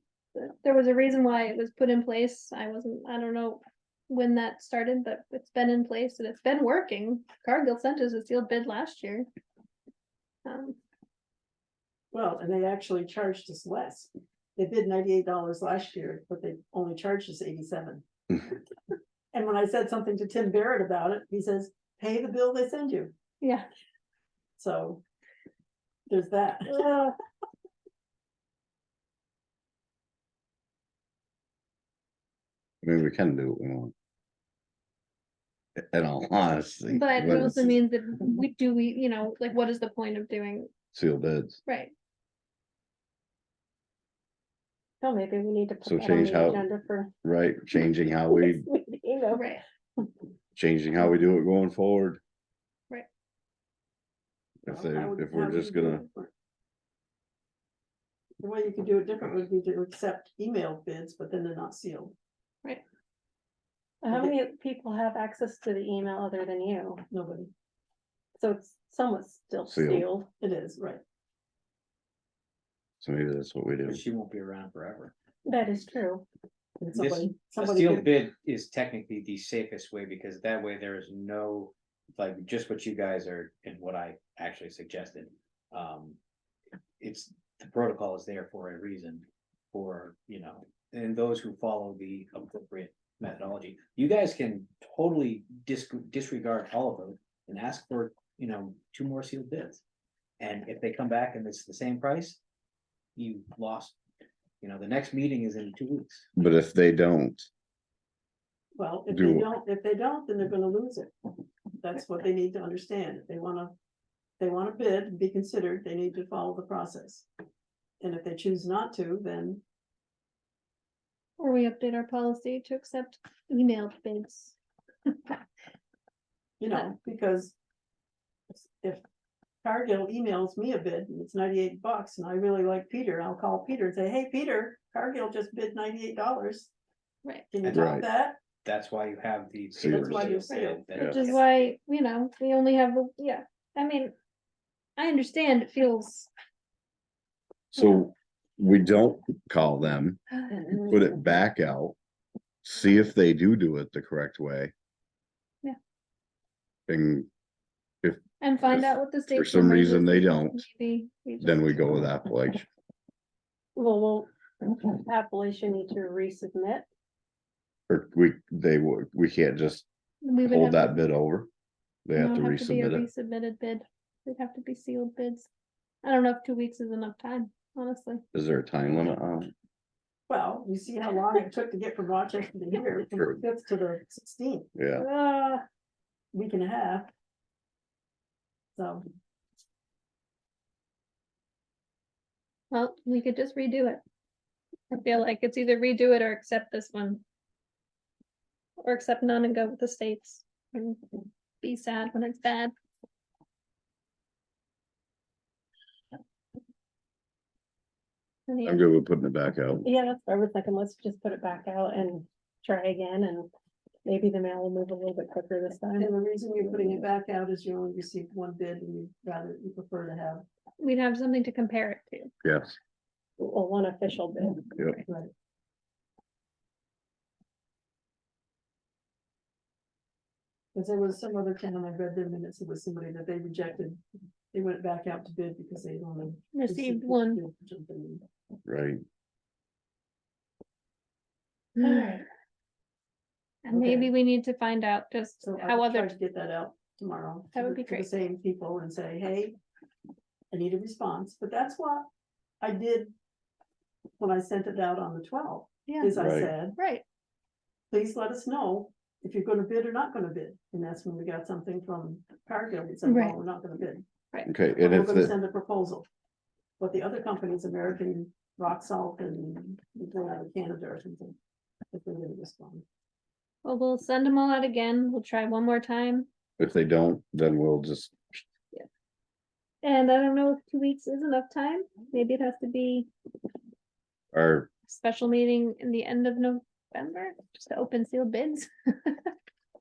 There- There was a reason why it was put in place, I wasn't, I don't know when that started, but it's been in place and it's been working. Cargill sent us a sealed bid last year. Um, Well, and they actually charged us less. They bid ninety-eight dollars last year, but they only charged us eighty-seven. And when I said something to Tim Barrett about it, he says, pay the bill they send you, yeah, so. There's that. Ugh, I mean, we can do what we want. In all honesty. but it when also it's means that we do, we, you know, like, what is the point of doing, Sealed bids, right? So maybe we need to So put that on change the how- agenda for. right, changing how we, next meeting of- Right, changing how we do it going forward. Right. If they, Well, how would- if how we're would just you do gonna, it different? The way you could do it different would be to accept email bids, but then they're not sealed. How many people have access to the email other than you? Nobody, So it's somewhat still Sealed. sealed. it is, right. so maybe that's what we do. But she won't be around forever. That is true. And This- Somebody, A somebody sealed could- bid is technically the safest way because that way there is no, like, just what you guys are and what I actually suggested. Um, it's, the protocol is there for a reason for, you know, and those who follow the appropriate methodology. You guys can totally dis- disregard all of them and ask for, you know, two more sealed bids. And if they come back and it's the same price, you lost, you know, the next meeting is in two weeks. But if they don't, Well, if do they it. don't, if they don't, then they're gonna lose it. That's what they need to understand. If they wanna, they wanna bid, and be considered, they need to follow the process. And if they choose not to, then or we update our policy to accept emailed bids. you know, because. If Cargill emails me a bid and it's ninety-eight bucks and I really like Peter, I'll call Peter and say, hey, Peter, Cargill just bid ninety-eight dollars. Right. Can you top Right. that? That's why you have the. Sealed. papers That's why you that- seal. that- Which is why, you know, we only have, the yeah, I mean, I understand it feels, so we don't call them, put it back out. See if they do do it the correct way. Yeah. And and find If out what the state. for some numbers reason is, they and don't, maybe just- then we go with Appalachia. Well, will Appalachian need to resubmit? Or we, they, would. we can't just we would have hold that to- bid over. They no, have to it'd be a resubmit it. Resubmitted bid, it'd have to be sealed bids. I don't know if two weeks is enough time, honestly. Is there a time limit on it? Well, you see how long it took to get from Rochester to here, from True. the fifth to the sixteenth. Yeah, Uh, week and a half. So, Well, we could just redo it. I feel like it's either redo it or accept this one. Or accept none and go with the states and be sad when it's bad. Any I'm good with putting it back out. Yeah, that's what I was thinking. Let's just put it back out and try again and maybe the mail will move a little bit quicker this and time. the reason you're putting it back out is you only received one bid and you rather, you prefer to have. we'd have something to compare it to. Yes, Well, one official bid. Right. Cause there was some other town, I read their minutes, it was somebody that they rejected, they went back out to bid because they only. Received one. bid or something. right. And Hmm. maybe Okay. we need to find out just So I how will try other, to get that out tomorrow. That to would the- be to the great. Same people and say, hey, I need a response, but that's what I did when I sent it out on the twelfth, yeah, is I Right. said, right, please let us know if you're gonna bid or not gonna bid. And that's when we got something from Cargill that said, well, Right. we're not gonna bid. Okay, We're and if gonna the, send a proposal. But the other companies, American Rock Salt and whatever, Canada or something, if they didn't respond. well, we'll send them all out again, we'll try one more time. if they don't, then we'll just, And I don't know if two weeks is enough time, maybe it has to be our, a special meeting in the end of November, just to open sealed bids. Yeah,